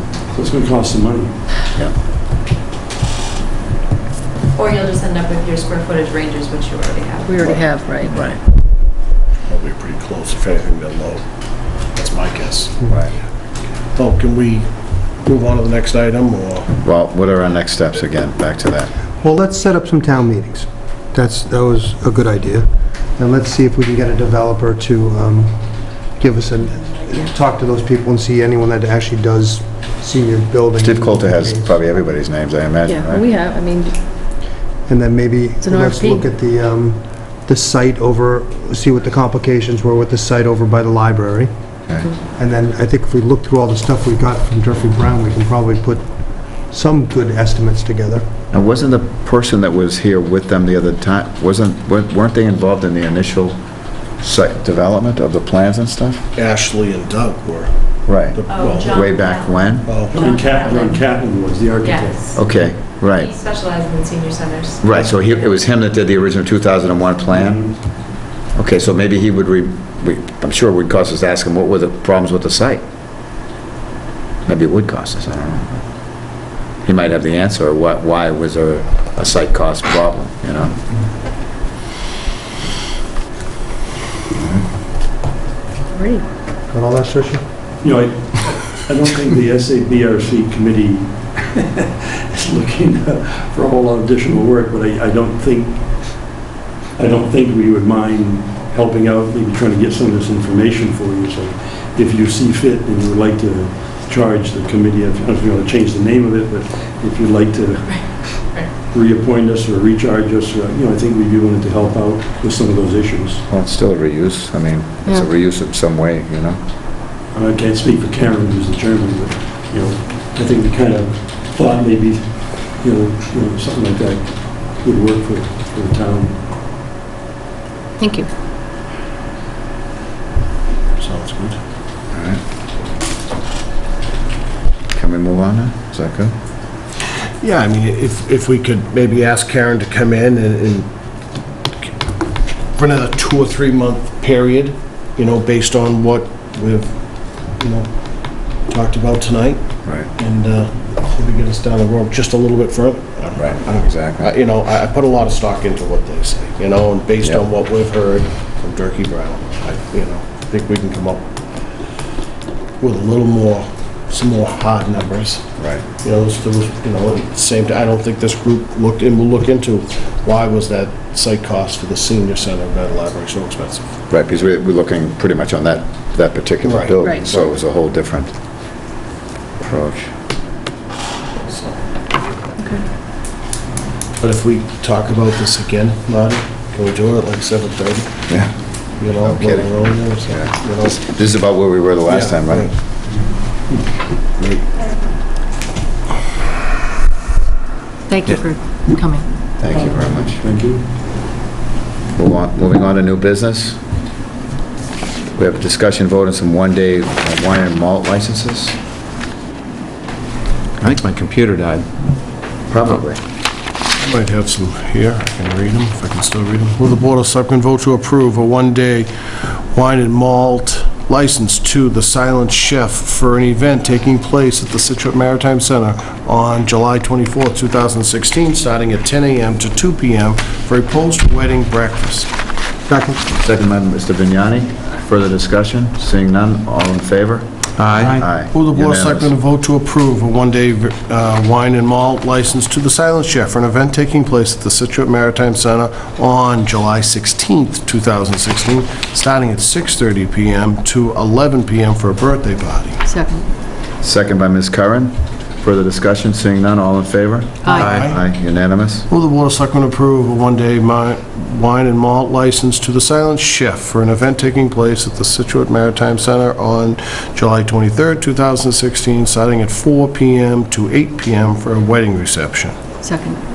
So it's going to cost some money. Or you'll just end up with your square footage ranges, which you already have. We already have, right? Right. Well, we're pretty close, if anything, they're low. That's my guess. Right. So can we move on to the next item, or? Well, what are our next steps again? Back to that. Well, let's set up some town meetings. That's, that was a good idea. And let's see if we can get a developer to um, give us a, talk to those people and see anyone that actually does senior building. Steve Coulter has probably everybody's names, I imagine, Yeah, right? we have, I mean, And then maybe an let's RFP. look at the, um, the site over, see what the complications were with the site over by the library. Okay. And then I think if we look through all the stuff we got from Jeffrey Brown, we can probably put some good estimates together. Now, wasn't the person that was here with them the other time, wasn't, wa- weren't they involved in the initial site development of the plans and stuff? Ashley and Doug were, Right. the- Oh, well, John. Way back when? well, And Cat- John Catlin was the architect. Yes. Okay, right. He specializes in senior centers. Right, so he, it was him that did the original 2001 plan? Okay, so maybe he would, re. we- I'm sure it would cost us to ask him what were the problems with the site? Maybe it would cost us, I don't know. He might have the answer, or what, why was there a site cost problem, you know? great. Got all that, Tricia? You know, I, I don't think the SABRC committee is looking uh, for a whole lot of additional work, but I, I don't think, I don't think we would mind helping out, maybe trying to get some of this information for you, so if you see fit and you would like to charge the committee, I don't know if you want to change the name of it, but if you'd like to reappoint us or recharge us, uh, you know, I think we'd be willing to help out with some of those issues. Well, it's still a reuse, I mean, it's a Yeah. reuse in some way, you know? And I can't speak for Karen, who's the chairman, but, you know, I think we kind of thought maybe, you know, you know, something like that would work for, for the town. Thank you. sounds good. All right. Can we move on now? Is that good? Yeah, I mean, if, if we could maybe ask Karen to come in and, and for another two or three month period, you know, based on what we've, you know, talked about tonight, Right, and, uh, maybe get us down the road just a little bit further. right, Uh, Oh, exactly. You know, I, I put a lot of stock into what they say, you know, and based Yeah. on what we've heard from Durkey Brown, I, you know, I think we can come up with a little more, some more hard numbers. Right, You know, there was, you know, at the same, time, I don't think this group looked, and will look into, why was that site cost for the senior center of that library so expensive? right, because we're, we're looking pretty much on that, that particular Right. building, Right. so it was a whole different approach. so. But if we talk about this again, Marty, can we do it at like 7:30? Yeah. You know, No kidding. when we're on there, so, Yeah. you know? This this is about where we were the last Yeah, time, right? Thank you for coming. Thank you very much. Thank you. Move on- Moving on to new business. We have a discussion vote on some one-day uh, wine and malt licenses. I think my computer died. Probably. Might have some here, I can read them, if I can still read them. Will the Board of Selectmen vote to approve a one-day wine and malt license to the Silent Chef for an event taking place at the Situate Maritime Center on July 24, 2016, starting at 10 a.m. to 2 p.m. for a post-wedding breakfast? Second? Second by Mr. Vignani. Further discussion? Seeing none, all in favor? Aye. Will the Board of Selectmen Unanimous. vote to approve a one-day uh, wine and malt license to the Silent Chef for an event taking place at the Situate Maritime Center on July 16th, 2016, starting at 6:30 PM to 11 PM for a birthday party? Second. Second by Ms. Curran. Further discussion? Seeing none, all in favor? Aye. Aye, unanimous. Will the Board of Selectmen approve a one-day mi- wine and malt license to the Silent Chef for an event taking place at the Situate Maritime Center on July 23rd, 2016, starting at 4 PM to 8 PM for a wedding reception? Second.